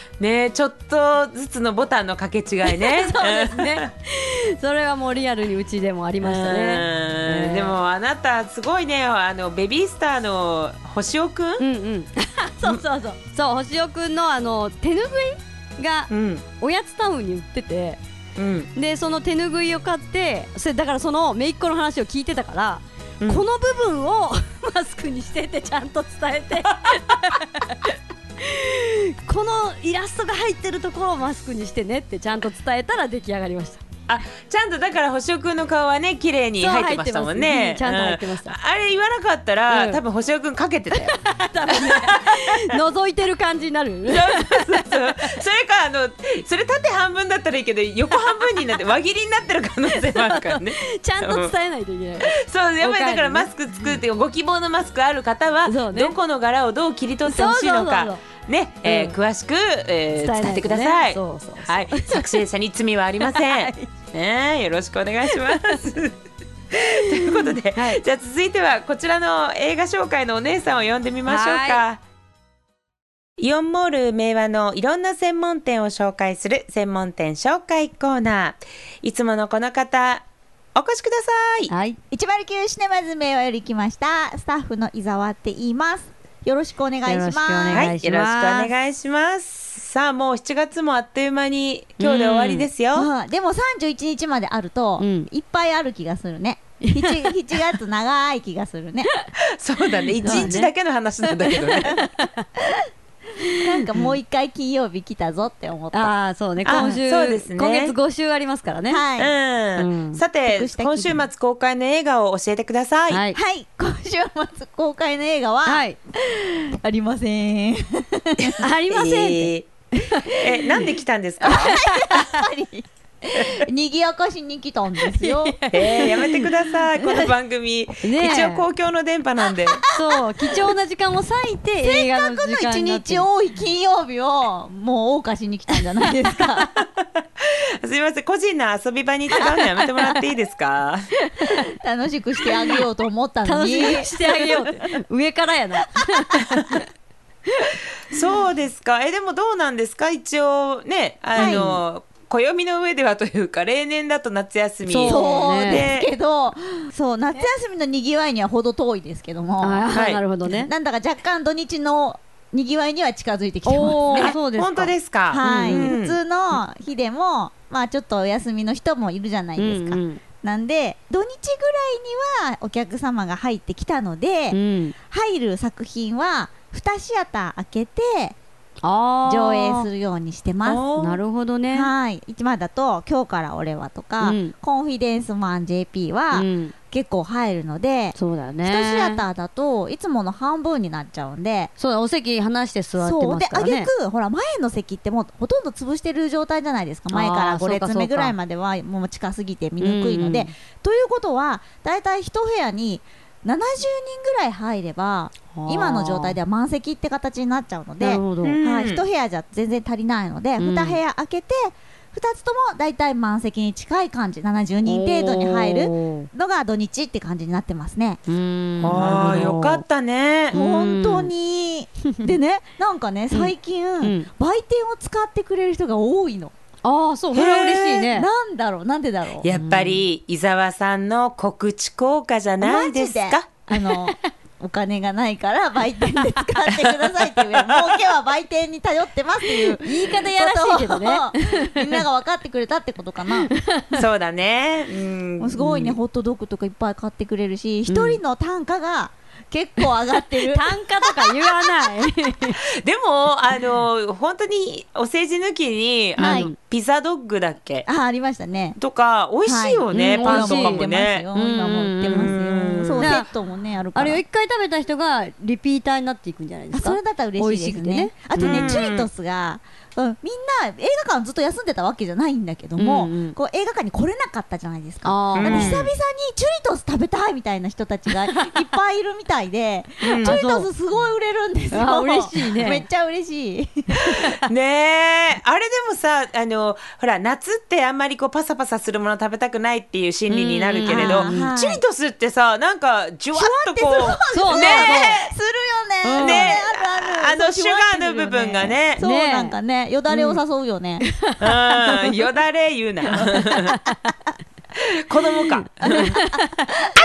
ねちょっとずつのボタンの掛け違い ねそうですねそれはもうリアルにうちでもありましたうねーんねでもあなたすごいねあのベビースターの星尾くん、うんうん そうそうそうそう星尾くんのあの手ぬぐいがうんおやつタウンに売っててうんでその手ぬぐいを買ってそれだからそのめいっ子の話を聞いてたから、うんこの部分を マスクにしてってちゃんと伝えて このイラストが入ってるところをマスクにしてねってちゃんと伝えたら出来上がりましたあちゃんとだから星尾くんの顔はね綺麗に入ってましたもんねそう入ってますうんちゃんと入ってましあれ言わなかったら、うん多分星尾くんかけてたよ多分ね 覗いてる感じになるよねそれかあのそれ縦半分だったらいいけど横半分 になって輪切りになってる可能性もあるからねちゃんと伝えないといけないそうやっぱりだからおマかスク作ってご希望のマスクある方は、そうねどこの柄をどう切り取ってほしいのそうそうそうかね、えーうん詳しく、えー伝えないとね伝えてください。そうそうそうはい、作成者に罪はありません。はいね、よろしくお願い します。ということで、はいじゃあ続いてはこちらの映画紹介のお姉さんを呼んでみましょうはか。イオンモール名和のいろんな専門店を紹介する専門店紹介コーナー。いつものこの方、お越しください。はい109シネマズ名和より来ましたスタッフの伊沢って言いますよろしくお願いしよろましすくお願いしますはいはい、よろしくお願いします。さあ、もう7月もあっという間に、今日で終わりですよ。うんでも31日まであると、うんいっぱいある気がするね 7, 7月長い気がするね そうだね、一日だけの話なんだけどね。なんかもう一回金曜日来たぞって思ったああそうねあ今週そうですね今月5週ありますからねはい、はうん、うんさて得した気今分週末公開の映画を教えてください、はいい、今週末公開の映画は、はいあり ませんやっありませんって、えーえなんで来たんで すか、ぱりにぎやかしに来たんですよえー、やめてくださいこの番組、え一応公共の電波なんでそう貴重な時間を割いて映画の時間一になって日る多い金曜日をもう謳歌しに来たんじゃないですかすみません個人の遊び場に使うのやめてもらっていいで すか楽しくしてあげようと思ったの楽にしみにしてあげようって 上からやなそうですかえでもどうなんですか一応ねあの、暦の上ではというか例年だと夏休みそうそうねですけど、そう夏休みのにぎわいにはほど遠いですけども、あはあいなるほどねなんだか若干土日のにぎわいには近づいてきてます。おおあそうですか本当ですかはい、うん普通の日でも、まあちょっとお休みの人もいるじゃないですか。うんうんなんで土日ぐらいにはお客様が入ってきたので、うん入る作品は2シアター開けてああ上映するようにしてます。おーなるほどねはい今だと「今日から俺は」とか、うんコンフィデンスマン JP」はうん結構入るので、そうだ一ねシアターだといつもの半分になっちゃうんで。そうだお席離して座ってそうまですから挙ね句ほら前の席ってもうほとんど潰してる状態じゃないですか前かあーらそう5か列そう目かぐらいまではもう近すぎて見にくいので、うんうんということはだいたい一部屋に70人ぐらい入れば今の状態ではは満席って形になっちゃうのなでるほどうんはい、一部屋じゃ全然足りないので、うん二部屋開けて二つともだいたい満席に近い感じ70人程度に入るおーのが土日って感じになってますね。うーんあなあるほどよかったねうん本当に でねなんかね最近、ん売店を使ってくれる人が多いの、ああそうそれは嬉しいねなんだろうなんでだろうやっぱり伊沢さんの告知効果じゃないですか。マジであのお金がないから売店で使ってくださいっていう儲けは売店に頼ってますっていう言い方やらしいけどねみんなが分かってくれたってことかなそうだね。うんもう。すごいね、ホットドッグとかいっぱい買ってくれるし一人の単価が結構上がってる。 単価とか言わない。でもあの本当にお世辞抜きに、はいあのピザドッグだっけあ、ありましたね。とか美味しいよね、はパうンとんか美も味しねい。今も売ってますよ。今も売ってますよ。そう、セなットもね、あるかあら。れを一回食べた人がリピーターになっていくんじゃないであすか。それだったら嬉しいですね美味しあとね、うんチュリトスが、うん、みんな映画館ずっと休んでたわけじゃないんだけども、うんうんこう映画館に来れなかったじゃないですかあーだってうん久々にチュリトス食べたいみたいな人 たちがいっぱいいるみたいで、うんチュリトスすごい売れるんですあよそうあ嬉しいね めっちゃ嬉しいねえあれでもさあのほら夏ってあんまりこうパサパサするもの食べたくないっていう心理になるけれど、うんうんうんチュリトスってさなんかジュワッとこうそうねするよね、うんねあるああるのシュガーの部分がねそうねなんかねよだれを誘うよね、うんよだれ言うな子供か熱い